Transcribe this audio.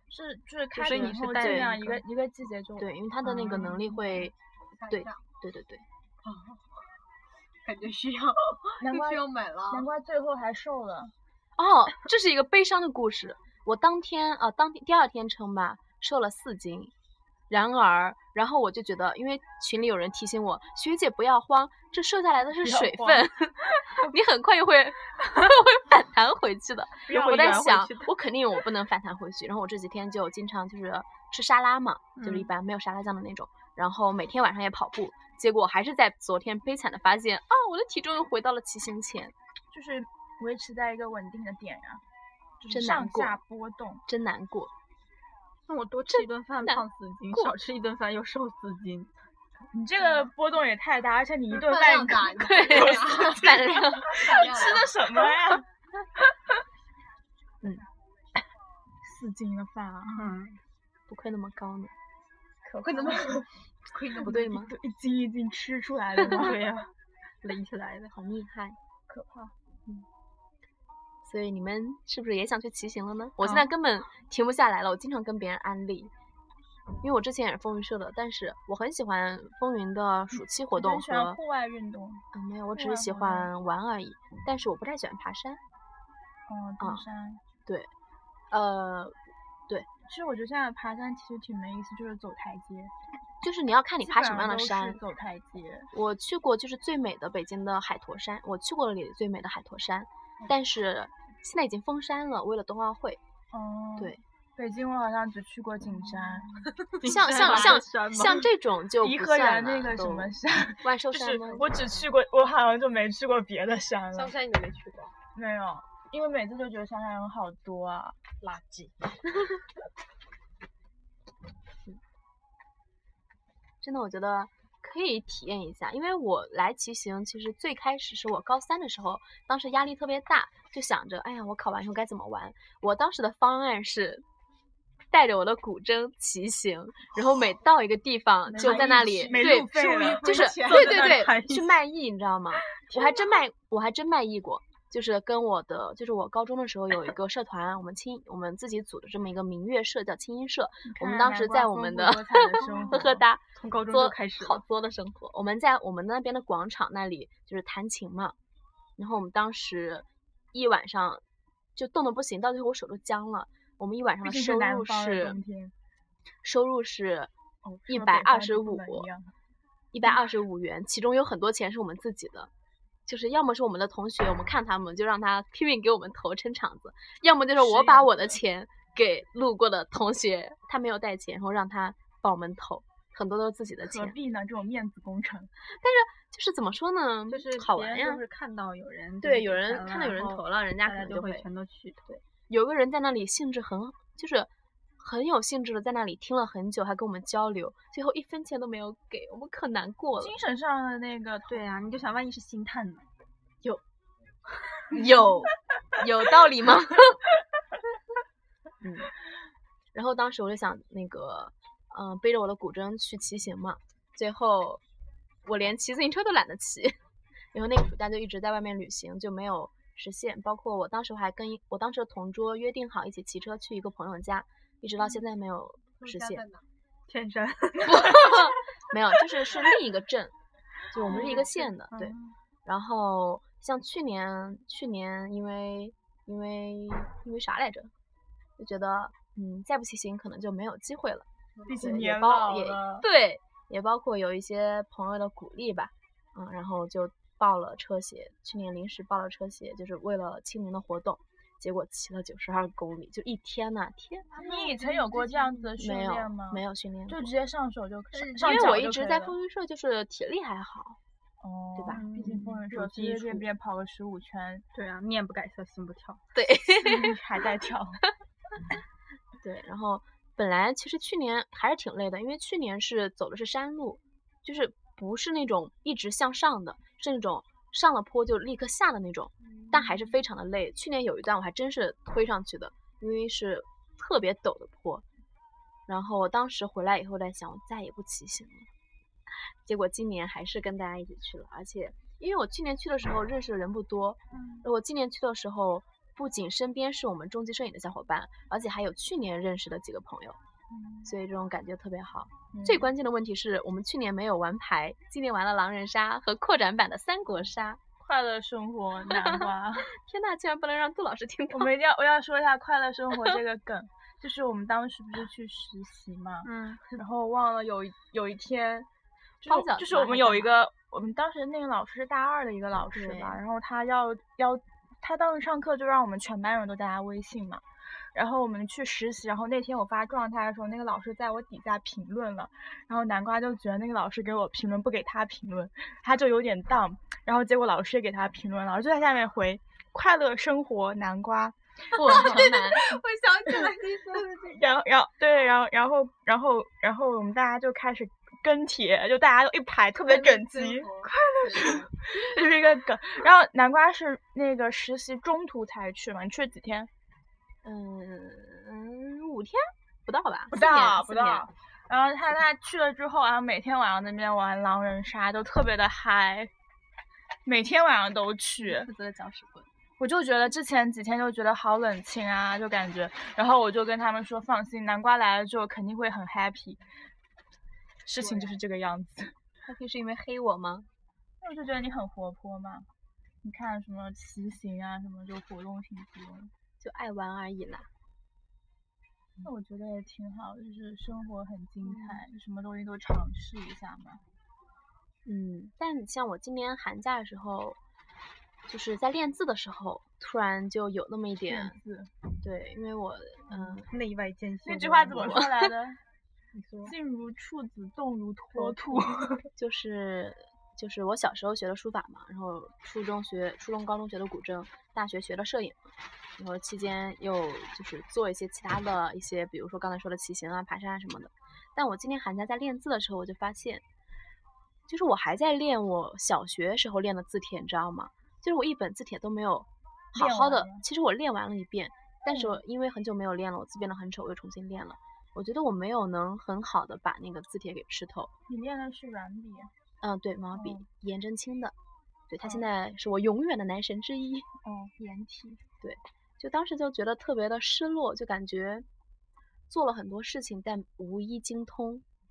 是就是开所始以以你是后带尽了一量一个个一个季节就对，因为它的那个能力会，下对架对对对，感觉需要，难怪需要买了。难怪最后还瘦了。哦，这是一个悲伤的故事。我当天啊、呃当天第二天称吧，瘦了四斤。然而，然后我就觉得，因为群里有人提醒我，学姐不要慌，这瘦下来的是不要水慌分， 你很快又会 会反弹回去的。不要我在圆回想去的，我肯定我不能反弹回去。然后我这几天就经常就是吃沙拉嘛，就是一嗯般没有沙拉酱的那种。然后每天晚上也跑步，结果还是在昨天悲惨的发现啊，我的体重又回到了骑行前，就是维持在一个稳定的点呀、就是真难上过下波动。真难过。那我多吃一顿饭难胖四斤，过少吃一顿饭又瘦四斤。你这个波动也太大，而且你一顿饭饭 量大，你对对 呀，反正饭量吃大的什么呀？嗯，四斤的饭啊，嗯，不亏那么高呢，可不能 亏那不么对 吗？一斤一斤吃出来的吗？对呀、垒起来的。好厉害！ 可怕。所以你们是不是也想去骑行了呢？我现啊在哦根本停不下来了，我经常跟别人安利，因为我之前也是风云社的，但是我很喜欢风云的暑期活嗯你动很喜欢啊和户外运动，嗯，没有，我只外是喜活动欢玩而已，但是我不太喜欢爬山。哦，啊登山。呃，其实我觉得现在爬山其实挺没意思，就是走台阶。就是你要看你基爬本什么样上都的是山。走台阶。我去过就是最美的北京的海坨山，我去过了里最美的海坨山，嗯但是现在已经封山了，为了冬奥会。哦，对，北京我好像只去过 景山、像像爬像的山吗像这种就颐不和算园那了个什都么山，万寿就山是吗？我只去过，我好像就没去过别的山了香。山你都没去过，没有，因为每次都觉得香山人好多啊，垃圾。真的，我觉得可以体验一下。因为我来骑行，其实最开始是我高三的时候，当时压力特别大，就想着，哎呀，我考完以后该怎么玩？我当时的方案是。带着我的古筝骑行，然后每到一个地方哦没就卖在艺去那里，没对路，费了就是钱对在对那儿对看，去卖艺，你知道吗？我还真卖，我还真卖艺过，就是跟我的，就是我高中的时候有一个社团，我们青我们自己组的这么一个民乐社，叫青音社。我们看当南时瓜在我丰们富的多彩的生呵呵活哒，从高中作就开始好了。作的生活。我们在我们那边的广场那里就是弹琴嘛，然后我们当时一晚上就冻得不行，到最后我手都僵了。我们一晚上毕的竟收是南入方的是冬天收入是哦，一说百北二方十就不五能一样一百二十五元，其中有很多钱是我们自己的，就是要么是我们的同学，我们看他们就让他拼命给我们投撑场子，要么就是我是把呀我的钱给路过的同学，他没有带钱，然后让他帮我们投，很多都是自己的钱何，必呢？这种面子工程，就是怎么说呢，就是好别玩人呀就。是看到有人对，就是有人投看了到有然人后投了，人家大可家能就会会全都去对。有个人在那里兴致很，就是很有兴致的在那里听了很久，还跟我们交流，最后一分钱都没有给，我们可难过了。精神上的那个，对啊，你就想，万一是星探呢？ 有有道理吗？ 嗯，然后当时我就想那个，嗯、背着我的古筝去骑行嘛，最后我连骑自行车都懒得骑，然后那个暑假就一直在外面旅行，就没有实现。包括我当时还跟一我当时的同桌约定好一起骑车去一个朋友家，一直到现在没有实嗯家现在。哪？天山， 没有，就是是另一个镇，就我们嗯是一个县的，对。然后像去年，去年因为因为因为啥来着，就觉得嗯，再不骑行可能就没有机会了。毕对，竟也年包老也了，对，也包括有一些朋友的鼓励吧，嗯，然后就报了车协，去年临时报了车协，就是为了清明的活动，结果骑了九十二公里，就一天呐、天，你以前有过这样子的训没有练吗？没有训练过，就直接上手就但是上，上因为脚我一就直可以在了风云社，就是体力还好， 哦，对吧毕竟风云社有随随基便础便跑个十五圈，对啊，面不改色心不跳。对。心嗯还在跳。 对，然后本来其实去年还是挺累的，因为去年是走的是山路，就是不是那种一直向上的，是那种上了坡就立刻下的那种，但还是非常的累。去年有一段我还真是推上去的，因为是特别陡的坡，然后我当时回来以后在想，我再也不骑行了。结果今年还是跟大家一起去了，而且因为我去年去的时候认识的人不多，嗯我今年去的时候，不仅身边是我们终极摄影的小伙伴，而且还有去年认识的几个朋友，所以这种感觉特别好。嗯最关键的问题是我们去年没有玩牌，今年玩了狼人杀和扩展版的三国杀。快乐生活南瓜，天呐，竟然不能让杜老师听 我到！们一定要我要说一下快乐生活这个梗，就是我们当时不是去实习嘛，嗯，然后忘了有一有一天，包就是饺就子是吗我还们是有干一嘛个我们当时那个老师是大二的一个老师吧，对然后他要要他当时上课就让我们全班人都加他微信嘛。然后我们去实习，然后那天我发状态的时候，那个老师在我底下评论了，然后南瓜就觉得那个老师给我评论不给他评论，他就有点 down，然后结果老师也给他评论了，老师就在下面回快乐生活南瓜，我 城南，我想起来你说的 这然后，然后对，然后，然后，然后，然后我们大家就开始跟帖，就大家都一排特别整齐，快乐就是一个梗。然后南瓜是那个实习中途才去嘛，你去了几天？嗯，五天不到吧？不四天到，不。四天到。然后他他去了之后，然后每天晚上在那边玩狼人杀，都特别的嗨，每天晚上都去。负责搅屎棍。我就觉得之前几天就觉得好冷清啊，就感觉，然后我就跟他们说放心，南瓜来了之后肯定会很 happy。事情就是这个样子。他可以是因为黑我吗？我就觉得你很活泼嘛。你看什么骑行啊，什么就活动挺多的。就爱玩而已啦。那我觉得也挺好，就是生活很精彩，什么东西都尝试一下嘛。嗯，但你像我今年寒假的时候，就是在练字的时候，突然就有那么一点练字，对，因为我嗯，内外兼修。那句话怎么？说 来的？你说。静如处子，动如脱兔。 就是就是我小时候学的书法嘛，然后初中学、初中、高中学的古筝，大学学的摄影，然后期间又就是做一些其他的一些，比如说刚才说的骑行啊、爬山啊什么的。但我今年寒假在练字的时候，我就发现，就是我还在练我小学时候练的字帖，你知道吗？就是我一本字帖都没有好练好完嗯的，其实我练完了一遍，但是我因为很久没有练了，我字变得很丑，我又重新练了。我觉得我没有能很好的把那个字帖给吃透，你练的是软笔，啊嗯，对，毛笔哦，颜真卿的，对他现哦在是我永远的男神之一。 哦，颜体。就当时就觉得特别的失落，就感觉做了很多事情，但无一精通。